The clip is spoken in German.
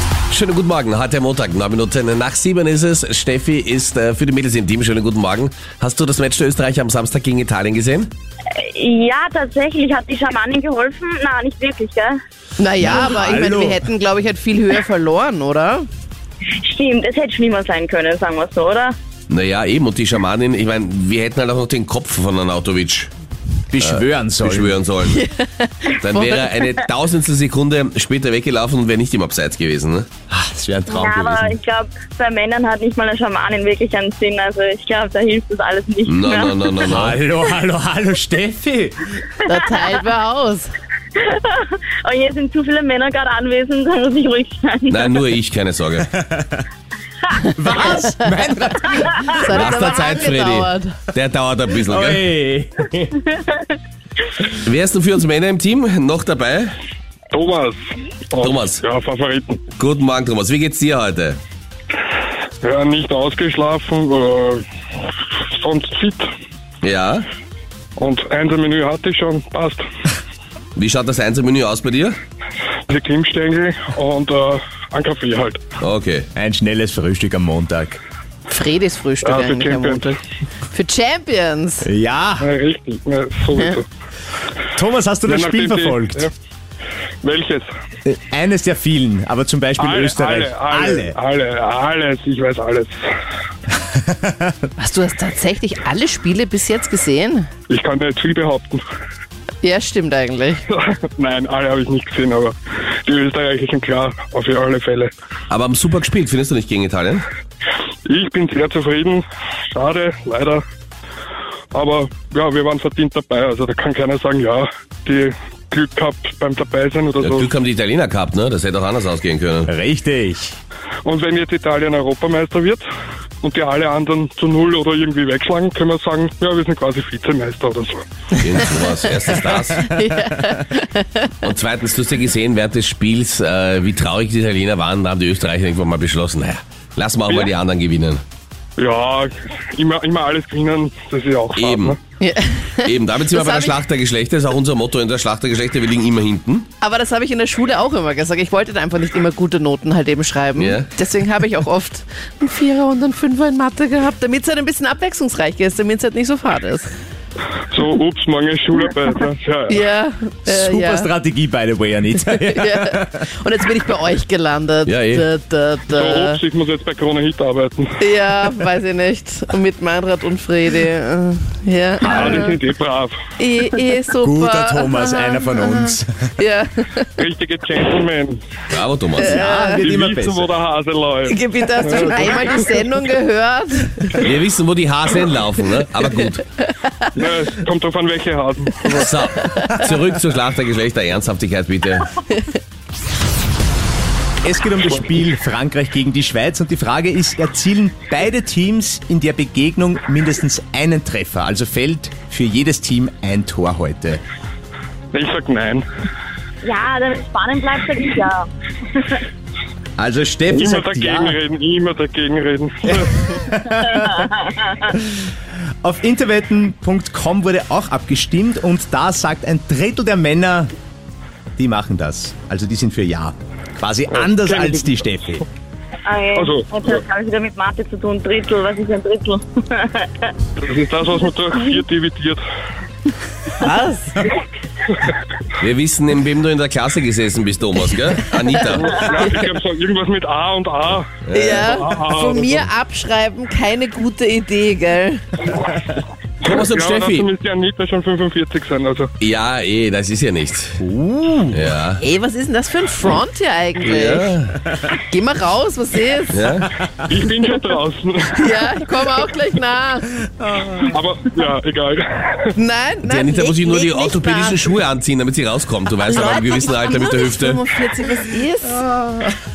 Schönen guten Morgen, heute Montag, neun Minuten nach sieben ist es. Steffi ist äh, für die Mädels im Team. Schönen guten Morgen. Hast du das Match der Österreicher am Samstag gegen Italien gesehen? Ja, tatsächlich hat die Schamanin geholfen. Na, nicht wirklich, gell? Naja, aber ich meine, wir hätten, glaube ich, halt viel höher verloren, oder? Stimmt, es hätte schlimmer sein können, sagen wir so, oder? Naja, eben. Und die Schamanin, ich meine, wir hätten halt auch noch den Kopf von Anautovic beschwören soll. beschwören sollen. Dann wäre er eine tausendstel Sekunde später weggelaufen und wäre nicht im Abseits gewesen. Ne? Ah, Das wäre ein Traum Ja, aber gewesen. ich glaube, bei Männern hat nicht mal eine Schamanin wirklich einen Sinn. Also ich glaube, da hilft das alles nicht mehr. Nein, nein, nein, nein, nein. Hallo, hallo, hallo, Steffi. Da teilen wir aus. Und jetzt sind zu viele Männer gerade anwesend, da muss ich ruhig sein. Nein, nur ich, keine Sorge. Was? Mein Rat. Lass Das hat jetzt der aber Zeit, Freddy. angedauert. Der dauert ein bisschen, gell? Oi. Wer ist denn für uns Männer im Team noch dabei? Thomas. Thomas. Ja, Favoriten. Guten Morgen, Thomas. Wie geht's dir heute? Ja, nicht ausgeschlafen, äh, sonst fit. Ja? Und Einzelmenü hatte ich schon, passt. Wie schaut das Einzelmenü aus bei dir? Die Klimmstängel und äh, ein Kaffee halt. Okay. Ein schnelles Frühstück am Montag. Fredis Frühstück Ja, für eigentlich am Champions. Montag. Für Champions. Ja, Ja, richtig, ne, sowieso. Thomas, hast du das Je Spiel nachdem, die- verfolgt? ja. Welches? Äh, Eines der vielen, aber zum Beispiel Österreich. alle, alle, alle, alles, ich weiß alles. Was, du hast tatsächlich alle Spiele bis jetzt gesehen? Ich kann nicht viel behaupten. Ja, stimmt eigentlich. Nein, alle habe ich nicht gesehen, aber die österreichischen klar, auf alle Fälle. Aber haben super gespielt, findest du nicht gegen Italien? Ich bin sehr zufrieden. Schade, leider. Aber ja, wir waren verdient dabei. Also da kann keiner sagen, ja, die Glück gehabt beim Dabeisein oder Ja, so. Glück haben die Italiener gehabt, ne? Das hätte auch anders ausgehen können. Richtig. Und wenn jetzt Italien Europameister wird und die alle anderen zu Null oder irgendwie wegschlagen, können wir sagen, ja, wir sind quasi Vizemeister oder so. Irgend sowas. Erstens das. Und zweitens, du hast ja gesehen während des Spiels, äh, wie traurig die Italiener waren. Da haben die Österreicher irgendwann mal beschlossen, naja, lassen wir auch mal Ja. die anderen gewinnen. Ja, immer, immer alles gewinnen, das ist ja auch Spaß, Eben. Ne? Ja. Eben, damit sind wir Das bei der hab ich- Schlacht der Geschlechter. Das ist auch unser Motto in der Schlacht der Geschlechter. Wir liegen immer hinten. Aber das habe ich in der Schule auch immer gesagt. Ich wollte da einfach nicht immer gute Noten halt eben schreiben. Ja. Deswegen habe ich auch oft einen Vierer und einen Fünfer in Mathe gehabt, damit es halt ein bisschen abwechslungsreich ist, damit es halt nicht so fad ist. So, ups, morgen ist Schularbeit. Ne? Ja, ja. Ja, äh, Super ja. Strategie, by the way, Anita. Ja. Und jetzt bin ich bei euch gelandet. Ja, eh. Da, da, So, da. ups, ich muss jetzt bei Corona Hit arbeiten. Ja, weiß ich nicht. Mit Meinrad und Fredi. äh, Ja. Ah, die sind eh brav. Eh, eh, super. Guter Thomas, einer von uns. Ja. Richtige Gentlemen. Bravo, Thomas. Ja, Die wissen, wo der Hase läuft. Bitte hast du schon einmal die Sendung gehört? Wir wissen, wo die Hasen laufen, ne? Aber gut. Ne, es kommt drauf an, welche Hasen. So, zurück zur Schlacht der Geschlechter. Ernsthaftigkeit bitte. Es geht um das Spiel Frankreich gegen die Schweiz und die Frage ist, erzielen beide Teams in der Begegnung mindestens einen Treffer? Also fällt für jedes Team ein Tor heute. Ich sag nein. Ja, damit es spannend bleibt, sag ich ja. Also Steffi Immer sagt dagegen ja. reden, immer dagegen reden. Auf interwetten.com wurde auch abgestimmt und da sagt ein Drittel der Männer, die machen das. Also die sind für Ja. Quasi anders kenn ich als die Steffi. Okay. Also, jetzt hat es, glaube ich, wieder mit Mathe zu tun. Drittel, was ist ein Drittel? Das ist das, was man durch vier dividiert. Was? Wir wissen, neben wem du in der Klasse gesessen bist, Thomas, gell? Anita. Ja, ich glaube so irgendwas mit A und A. Ja. Von mir abschreiben, keine gute Idee, gell? Thomas und ja, dazu Steffi. müsste die Anita schon 45 sein. Also Ja, eh, das ist ja nichts. Ja. Ey, was ist denn das für ein Front hier eigentlich? Ja. Geh mal raus, was ist? ja. ich bin schon draußen. Ja, ich komme auch gleich nach. Aber ja, egal. Nein, nein. Die Anita leg- muss sich nur leg die nicht orthopädischen nach. Schuhe anziehen, damit sie rauskommt. Du weißt aber im gewissen Alter mit der Hüfte. 45, was ist?